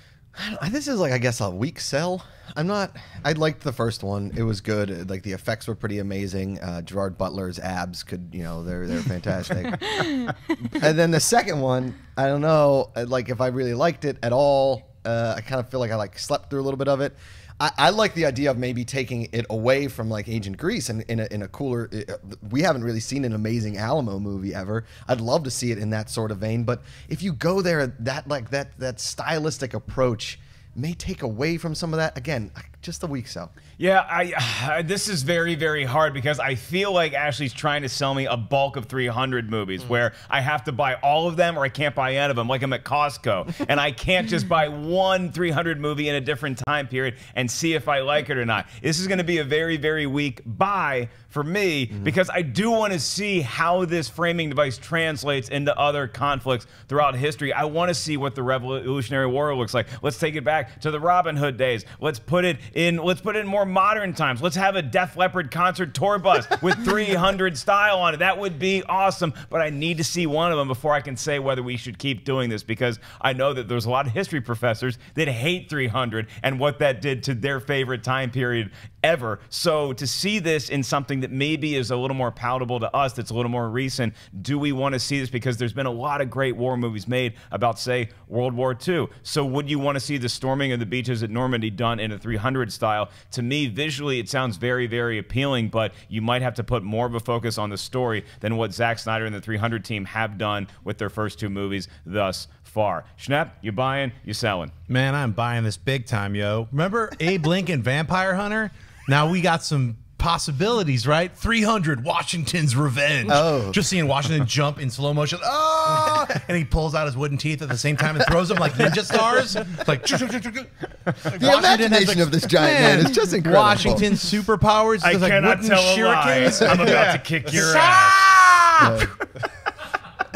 I- This is like I guess a weak sell. I'm not. I liked the first one. It was good. Like the effects were pretty amazing. Uh, Gerard Butler's abs could, you know, they're they're fantastic. and then the second one, I don't know. uh, Like if I really liked it at all, uh, I kind of feel like I like slept through a little bit of it. I, like the idea of maybe taking it away from like Ancient Greece and in a, in a cooler. uh, We haven't really seen an amazing Alamo movie ever. I'd love to see it in that sort of vein. But if you go there, that like that that stylistic approach may take away from some of that. Again, just a week so. Yeah, I this is very very hard because I feel like Ashley's trying to sell me a bulk of 300 movies mm. where I have to buy all of them or I can't buy any of them like I'm at Costco and I can't just buy one 300 movie in a different time period and see if I like it or not. This is going to be a very very weak buy for me mm-hmm. because I do want to see how this framing device translates into other conflicts throughout history. I want to see what the Revolutionary War looks like. Let's take it back to the Robin Hood days. Let's put it in let's put it in more modern times. Let's have a Def Leppard concert tour bus with 300 style on it. That would be awesome, but I need to see one of them before I can say whether we should keep doing this because I know that there's a lot of history professors that hate 300 and what that did to their favorite time period ever. So to see this in something that maybe is a little more palatable to us, that's a little more recent, do we want to see this? Because there's been a lot of great war movies made about, say, World War II. So would you want to see the storming of the beaches at Normandy done in a 300 style? To me, visually, it sounds very, very appealing, but you might have to put more of a focus on the story than what Zack Snyder and the 300 team have done with their first two movies thus far. Schnepp, you buying, you selling. Man, I'm buying this big time, yo. Remember Abe Lincoln Vampire Hunter? Now we got some possibilities, right? 300 Washington's Revenge. Oh. Just seeing Washington jump in slow motion. Oh! And he pulls out his wooden teeth at the same time and throws them like ninja stars. It's like, The imagination of this giant man is just incredible. Washington's superpowers. I There's, like, cannot wooden tell a lie. I'm about Yeah. to kick your ass.